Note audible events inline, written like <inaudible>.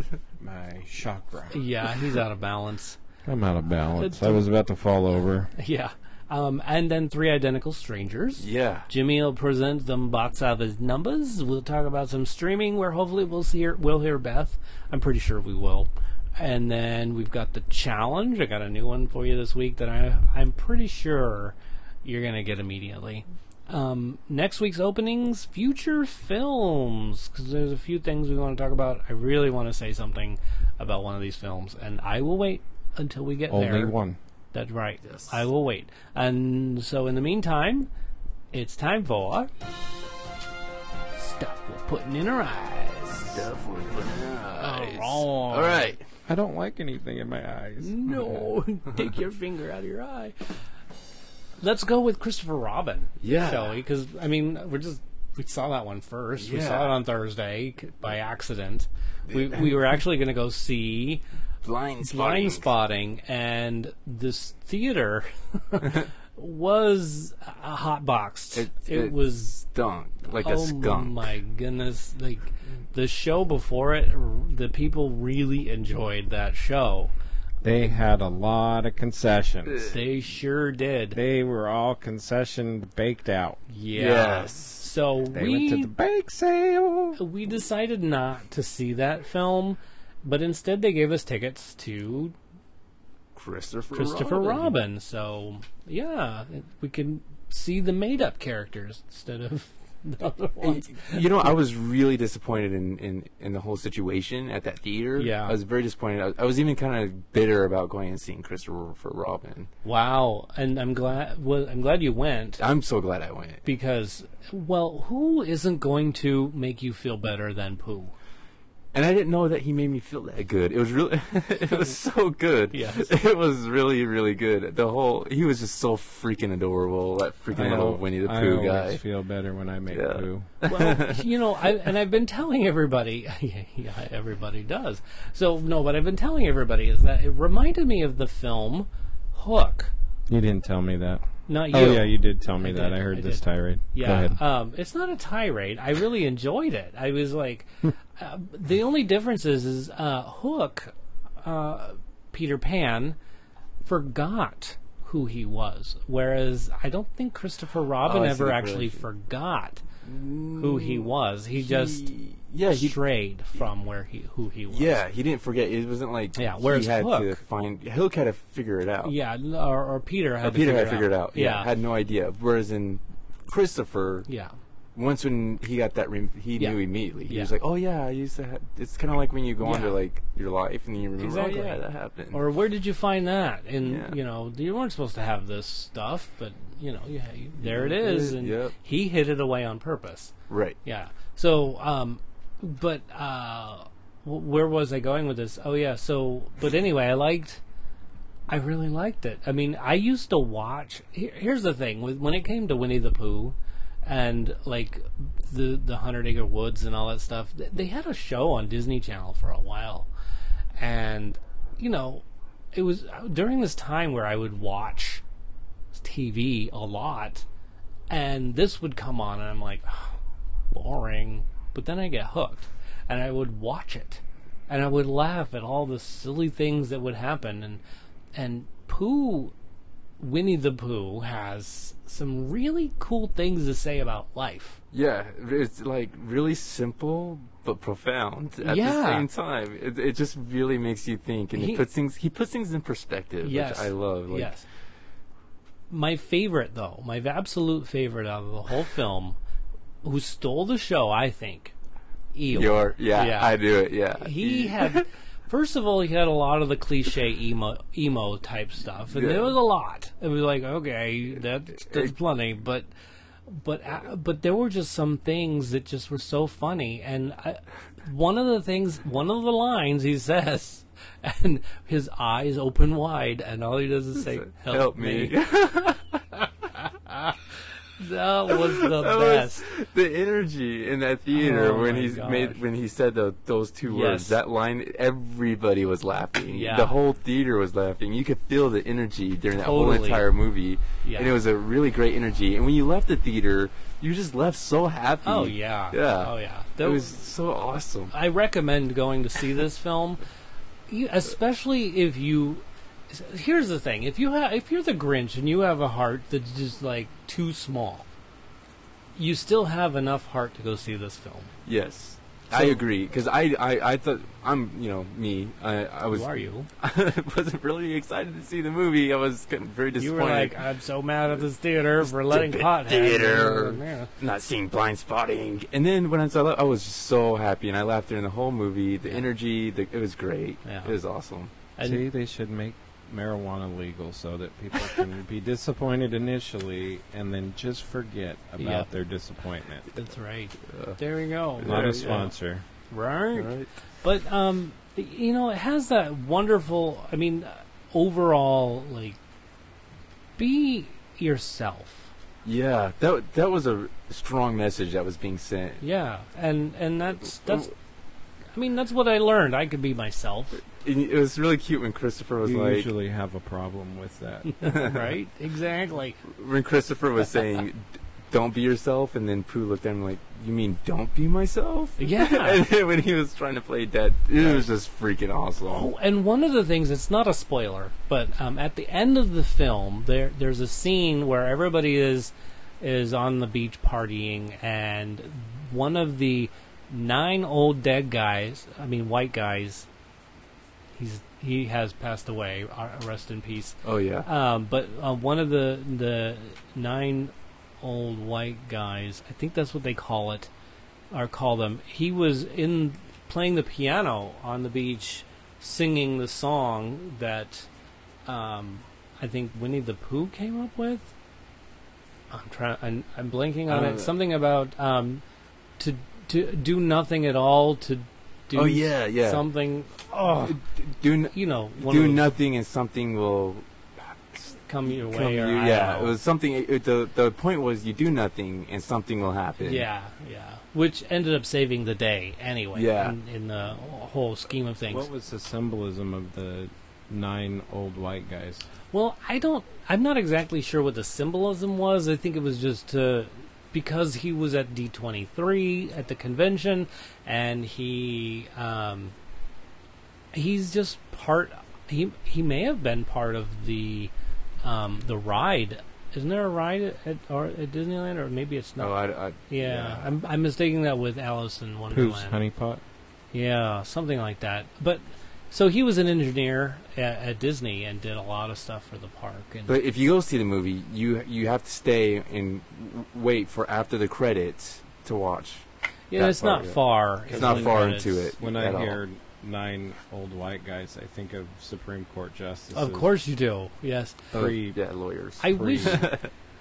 my chakra. Yeah, he's out of balance. <laughs> I'm out of balance. I was about to fall over. Yeah. Um, and then three identical strangers. Yeah. Jimmy will present them box office numbers. We'll talk about some streaming where hopefully we'll see her, we'll hear Beth. I'm pretty sure we will. And then we've got the challenge. I got a new one for you this week that I I'm pretty sure you're gonna get immediately. Um, next week's openings, future films, because there's a few things we want to talk about. I really want to say something about one of these films, and I will wait until we get there. Only one. That's right. Yes. I will wait. And so, in the meantime, it's time for stuff we're putting in our eyes. Stuff we're putting in our eyes. All All right. I don't like anything in my eyes. Mm. <laughs> No, take your finger out of your eye. Let's go with Christopher Robin, Yeah. shall we? Because I mean, we're just we saw that one first. We saw Yeah. it on Thursday c- by accident. We we were actually going to go see Blind Blind Spotting, and this theater <laughs> was a hot box. It, It- it- was Dunk. Like a oh skunk. my goodness! Like the show before it, r- the people really enjoyed that show. They had a lot of concessions. They sure did. They were all concession baked out. Yeah. Yes. So They we went to the bake sale. we decided not to see that film, but instead they gave us tickets to Christopher Christopher Robin. So yeah, it- we can see the made-up characters instead of <laughs> the other ones. You know, I was really disappointed in, in, in the whole situation at that theater. Yeah. I was very disappointed. I was, I was even kind of bitter about going and seeing Christopher Robin. Wow, and I'm glad. Well, I'm glad you went. I'm so glad I went. because well who isn't going to make you feel better than poo And I didn't know that he made me feel that good. It was really, <laughs> it was so good. Yes. <laughs> It was really, really good. The whole, he was just so freaking adorable. That freaking little Winnie the I Pooh always guy. feel better when I make Yeah. poo. well <laughs> you know I, and i've been telling everybody <laughs> yeah everybody does so no what i've been telling everybody is that it reminded me of the film hook You didn't tell me that. not you Oh yeah, you did tell me I that. did, I heard I this did. tirade. Go Yeah, ahead. um, it's not a tirade. I really enjoyed it. I was like, <laughs> uh, the only difference is, is uh, Hook, uh, Peter Pan, forgot who he was, whereas I don't think Christopher Robin Oh, I see ever the actually correlation. forgot who he was. He just yeah, he, strayed from where he who he was. yeah, he didn't forget. It wasn't like Yeah, whereas he had to Hook- find, Hook had to figure it out. yeah, l- or, or Peter had to Peter figure had figured it out. Yeah. yeah, had no idea. Whereas in Christopher, yeah. once when he got that ring, he Yeah. knew immediately. He Yeah. was like, "Oh yeah, I used to." Ha-. It's kind of like when you go Yeah. into like your life and then you remember, Exactly. "Oh yeah, that happened." or where did you find that? And Yeah. you know, you weren't supposed to have this stuff, but you know, yeah, you, there it is, and Yep. he hid it away on purpose. right. Yeah. So, um, but uh, wh- where was I going with this? Oh yeah. So, but anyway, I liked. I really liked it. I mean, I used to watch. Here, here's the thing: with when it came to Winnie the Pooh, and like the the Hundred Acre Woods and all that stuff, th- they had a show on Disney Channel for a while, and you know, it was uh, during this time where I would watch TV a lot, and this would come on, and I'm like, boring. But then I get hooked, and I would watch it, and I would laugh at all the silly things that would happen, and and Pooh, Winnie the Pooh has some really cool things to say about life. Yeah, it's like really simple but profound at Yeah. the same time. It, it just really makes you think, and He- he puts things. He puts things in perspective, Yes, which I love. Like, yes. My favorite, though, my absolute favorite out of the whole film, who stole the show, I think, Eeyore. Your yeah, Yeah. I do it. Yeah, he had first of all he had a lot of the cliche emo emo type stuff and Yeah. there was a lot it was like okay that's that's plenty but but uh, but there were just some things that just were so funny and I, one of the things one of the lines he says <laughs> and his eyes open wide and all he does is say help, <laughs> help me, me. that was the <laughs> That best was the energy in that theater Oh when my he gosh. made when he said tho- those two Yes. words. That line, everybody was laughing. Yeah. The whole theater was laughing. You could feel the energy during that whole Totally. entire movie, Yeah. and it was a really great energy. And when you left the theater, you just left so happy. oh yeah yeah, oh yeah It That Uh, was so awesome. I recommend going to see this film, you- especially if you. Here's the thing: if you have, if you're the Grinch and you have a heart that's just like too small, you still have enough heart to go see this film. Yes. I agree because I, I I thought I'm you know me I I was Who are you? I <laughs> wasn't really excited to see the movie I was kind of very You disappointed were like, I'm so mad at this theater for <laughs> letting stupid potheads. theater. Yeah. not seeing blind spotting. And then when I saw that, I was just so happy, and I laughed during the whole movie. The energy, the, it was great. Yeah. It was awesome. And See, they should make marijuana legal so that people <laughs> can be disappointed initially and then just forget about Yeah. their disappointment. that's right. Yeah. There we go. Not Yeah, a sponsor. Right. But um, you know, it has that wonderful. I mean, overall, like, be yourself. Yeah, that that was a strong message that was being sent. Yeah, and and that's that's. I mean, that's what I learned. I could be myself, And it was really cute when Christopher was You like, usually have a problem with <laughs> that. right? exactly. when Christopher <laughs> was saying, "Don't be yourself," and then Pooh looked at him like, "You mean don't be myself?" Yeah. <laughs> and then when he was trying to play dead, it was just freaking awesome. Oh, and one of the things it's not a spoiler, but um, at the end of the film, there there's a scene where everybody is is on the beach partying, and one of the nine old dead guys, I mean white guys, he's he has passed away. ar- Rest in peace. Oh, yeah. Um, but uh, one of the the nine old white guys, I think that's what they call it, or call them. He was in playing the piano on the beach, singing the song that um, I think Winnie the Pooh came up with. I'm trying. I'm, I'm blanking on Uh, it. Something about um, to to do nothing at all to do Oh, yeah, yeah. something. Oh, do n- you know, one do of those nothing, and something will come your way. come. or you- I yeah, don't it know. was something. It, the the point was, you do nothing, and something will happen. Yeah, yeah. Which ended up saving the day anyway. Yeah. In, in the whole scheme of things. What was the symbolism of the nine old white guys? Well, I don't. I'm not exactly sure what the symbolism was. I think it was just to because he was at D23 at the convention, and he um, he's just part. He he may have been part of the um, the ride. Isn't there a ride at, at, or at Disneyland, or maybe it's not? No, Oh, I, I- yeah, I'm, I'm mistaking that with Alice in Wonderland. Who's honeypot? Yeah, something like that. But so he was an engineer at, at Disney and did a lot of stuff for the park. And But if you go see the movie, you you have to stay and w- wait for after the credits to watch. yeah, that it's part not of it. far. It's not only far credits. into it. When at I all. hear nine old white guys, I think of Supreme Court justices. Of course you do. Yes, Oh, Pre yeah, lawyers. I wish. <laughs> Yeah,